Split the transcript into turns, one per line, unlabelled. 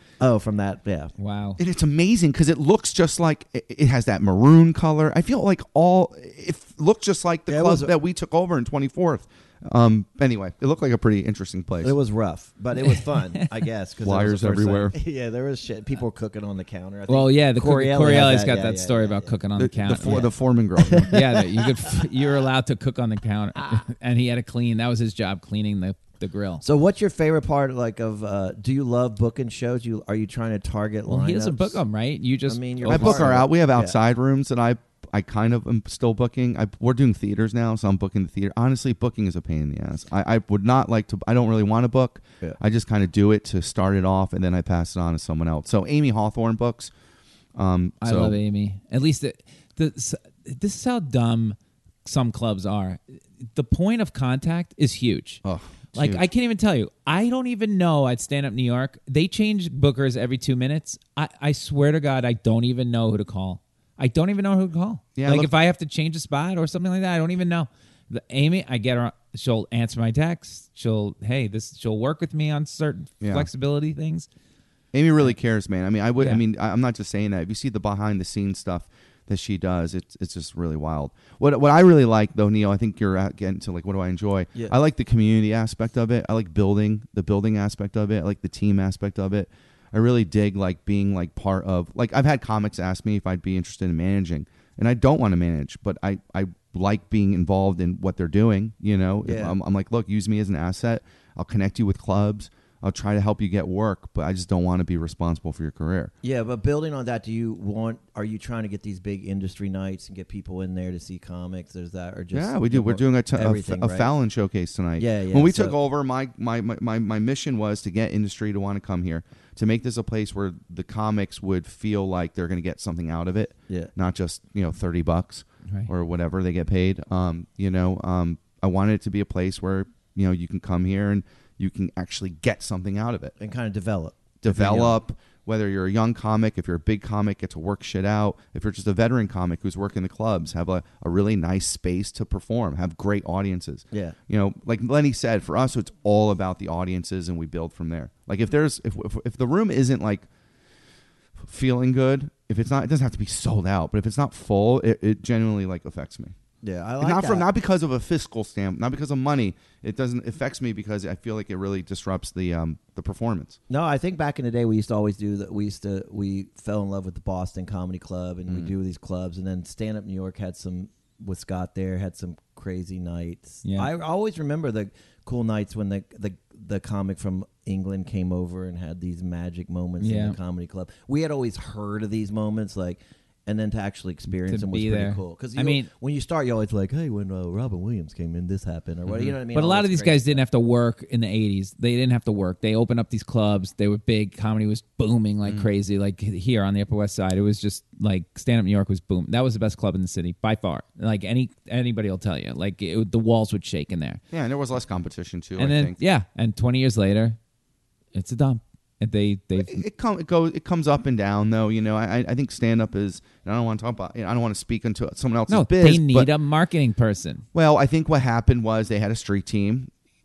Oh, from that yeah.
Wow.
And it's amazing because it looks just like it, it has that maroon color. I feel like all it looked just like the
Yeah, it
club
was a-
that we took over in 24th. Um, anyway, it looked like a pretty interesting place.
It was rough, but it was fun, I guess. 'cause it was the
Wires
first time-
everywhere.
yeah, there was shit. People were cooking on the counter. I think
Well, yeah, the Corey
Coriolis
Coriolis
had
got
yeah,
that
yeah,
story
yeah,
about
yeah.
cooking on
the,
the,
the,
counter.
for-
yeah.
the Foreman girl.
yeah, that you could. f- You're allowed to cook on the counter, and he had to clean. That was his job, cleaning the the grill.
So, what's your favorite part? Like, of uh, do you love booking shows? You are you trying to target?
Well, he doesn't
lineups?
book them, right? You just.
mean, you're
I
open-
book
Tomorrow.
our out. We have
Yeah.
outside rooms that I I kind of am still booking. I we're doing theaters now, so I'm booking the theater. Honestly, booking is a pain in the ass. I, I would not like to. I don't really want to book.
Yeah.
I just kind of do it to start it off, and then I pass it on to someone else. So Amy Hawthorne books. Um,
I
so-
love Amy. At least it, the, s- this is how dumb some clubs are. The point of contact is huge.
Oh, it's
like
huge.
I can't even tell you. I don't even know at Stand Up New York. They change bookers every two minutes. I, I swear to God, I don't even know who to call. I don't even know who to call.
Yeah, I
like
look-
if I have to change a spot or something like that, I don't even know. The, Amy, I get her. She'll answer my text. She'll hey, this. She'll work with me on certain
Yeah.
flexibility things.
Amy really cares, man. I mean, I would. I
Yeah.
mean, I- I'm not just saying that. If you see the behind the scenes stuff that she does, it's it's just really wild. What what I really like though, Neil, I think you're at getting to like what do I enjoy?
Yeah.
I like the community aspect of it. I like building the building aspect of it. I like the team aspect of it. I really dig like being like part of like I've had comics ask me if I'd be interested in managing, and I don't want to manage, but I I like being involved in what they're doing. You know, If
Yeah.
I'm, I'm like, look, use me as an asset. I'll connect you with clubs. I'll try to help you get work, but I just don't want to be responsible for your career.
Yeah, but building on that, do you want? Are you trying to get these big industry nights and get people in there to see comics? There's that, or just
yeah, we do. We're doing a, t- a,
everything,
a
right?
Fallon showcase tonight.
Yeah, yeah,
When we
so-
took over, my, my my my my mission was to get industry to want to come here, to make this a place where the comics would feel like they're going to get something out of it.
Yeah.
not just you know thirty bucks
Right.
or whatever they get paid. Um, you know, um, I wanted it to be a place where you know you can come here and you can actually get something out of it.
and kind of develop.
develop whether you're a young comic if you're a big comic get to work shit out if you're just a veteran comic who's working the clubs have a, a really nice space to perform have great audiences
Yeah.
you know like lenny said for us it's all about the audiences and we build from there like if there's if, if, if the room isn't like feeling good if it's not it doesn't have to be sold out but if it's not full it, it genuinely like affects me
Yeah, I like
not
that.
from not because of a fiscal stamp not because of money it doesn't affects me because i feel like it really disrupts the um the performance
No, I think back in the day we used to always do that. We used to we fell in love with the Boston Comedy Club, and we
Mm.
do these clubs, and then Stand Up New York had some with Scott there had some crazy nights.
Yeah.
I always remember the cool nights when the the the comic from England came over and had these magic moments in
Yeah.
the comedy club. We had always heard of these moments, like. And then to actually experience
To
them was
be
pretty
there.
cool. Because
I mean-
when you start, you're always like, "Hey, when uh, Robin Williams came in, this happened," or what? You know what I
Mm-hmm.
mean?
But a
All
lot of these
this crazy
guys didn't have to work in the '80s. They didn't have to work. They opened up these clubs. They were big. Comedy was booming
Mm.
like crazy. Like here on the Upper West Side, it was just like stand up New York was boom. That was the best club in the city by far. Like any anybody will tell you. Like it, the walls would shake in there.
Yeah, and there was less competition too.
and
I
then
think.
yeah, and 20 years later, it's a dump. And they they
It, it come it goes it comes up and down though. You know, I I- I think stand up is. And I don't want to talk about. You know, I don't want to speak into someone else's
no
biz.
they need
but-
a marketing person.
Well, I think what happened was they had a street team.